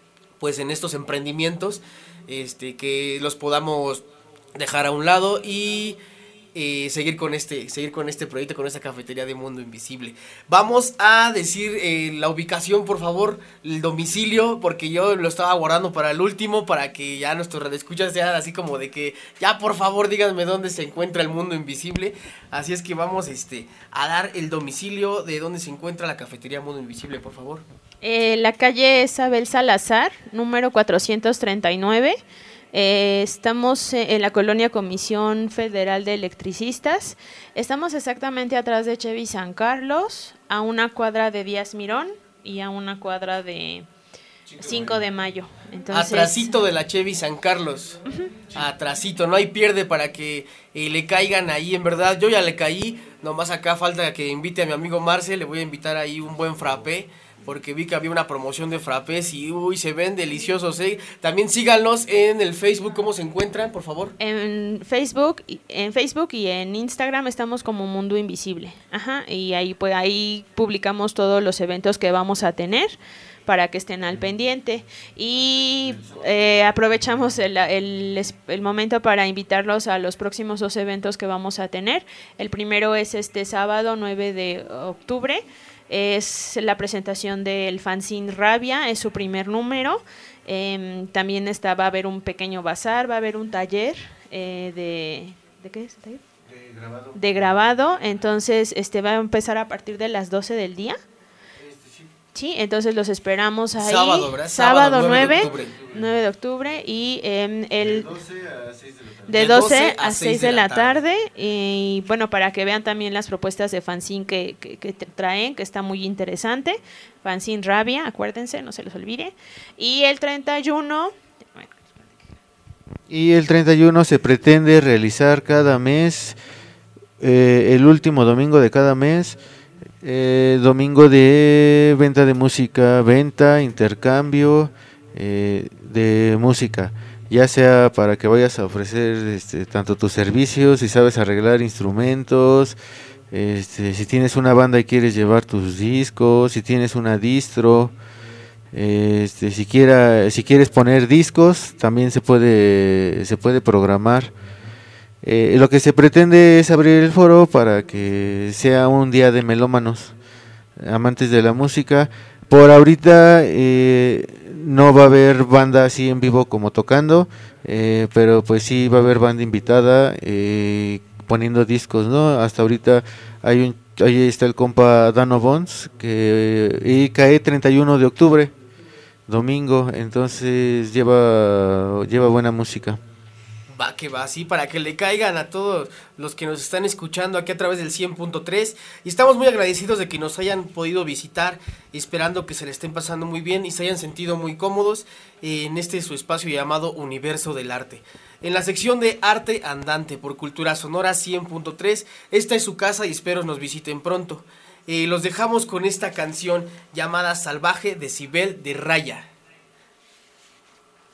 pues en estos emprendimientos este que los podamos dejar a un lado y eh, seguir con este seguir con este proyecto con esta cafetería de Mundo Invisible vamos a decir eh, la ubicación por favor el domicilio porque yo lo estaba guardando para el último para que ya nuestros redescuchas sean así como de que ya por favor díganme dónde se encuentra el Mundo Invisible así es que vamos este a dar el domicilio de dónde se encuentra la cafetería Mundo Invisible por favor Eh, la calle es Abel Salazar, número 439. Eh, estamos en la colonia Comisión Federal de Electricistas. Estamos exactamente atrás de Chevy San Carlos, a una cuadra de Díaz Mirón y a una cuadra de 5 de mayo. Entonces, Atrasito de la Chevy San Carlos. Atrasito, no hay pierde para que eh, le caigan ahí, en verdad. Yo ya le caí, nomás acá falta que invite a mi amigo Marce, le voy a invitar ahí un buen frappé. Porque vi que había una promoción de frappés y uy, se ven deliciosos, ¿eh? También síganlos en el Facebook, ¿cómo se encuentran, por favor? En Facebook, en Facebook y en Instagram estamos como Mundo Invisible. Ajá, y ahí pues ahí publicamos todos los eventos que vamos a tener para que estén al pendiente. Y eh, aprovechamos el, el el momento para invitarlos a los próximos dos eventos que vamos a tener. El primero es este sábado 9 de octubre. Es la presentación del fanzine Rabia, es su primer número. Em, también está, va a haber un pequeño bazar, va a haber un taller eh, de... ¿De qué es el taller? De grabado. Entonces, este va a empezar a partir de las 12 del día. Sí, entonces los esperamos ahí. Sábado, ¿verdad? Sábado, Sábado, 9 de 9, octubre. 9 de octubre y em, el... De De 12 a 6 de la tarde y bueno, para que vean también las propuestas de fanzine que, que, que te traen, que está muy interesante. Fanzine Rabia, acuérdense, no se los olvide. Y el 31, Y el 31 se pretende realizar cada mes, eh, el último domingo de cada mes, eh, domingo de venta de música, venta, intercambio eh, de música, ya sea para que vayas a ofrecer este, tanto tus servicios, si sabes arreglar instrumentos, este, si tienes una banda y quieres llevar tus discos, si tienes una distro, este, si, quieres poner discos, también se puede, se puede programar. Eh, lo que se pretende es abrir el foro para que sea un día de melómanos, amantes de la música, por ahorita eh, no va a haber banda así en vivo como tocando, eh, pero pues sí va a haber banda invitada eh, poniendo discos, ¿no? Hasta ahorita hay un, ahí está el compa Dano Bones que y cae 31 de octubre, domingo, entonces lleva lleva buena música. Va que va, sí, para que le caigan a todos los que nos están escuchando aquí a través del 100.3. Y estamos muy agradecidos de que nos hayan podido visitar, esperando que se le estén pasando muy bien y se hayan sentido muy cómodos en este su espacio llamado Universo del Arte. En la sección de Arte Andante por Cultura Sonora 100.3, esta es su casa y espero nos visiten pronto. Eh, los dejamos con esta canción llamada Salvaje de Cibel de Raya.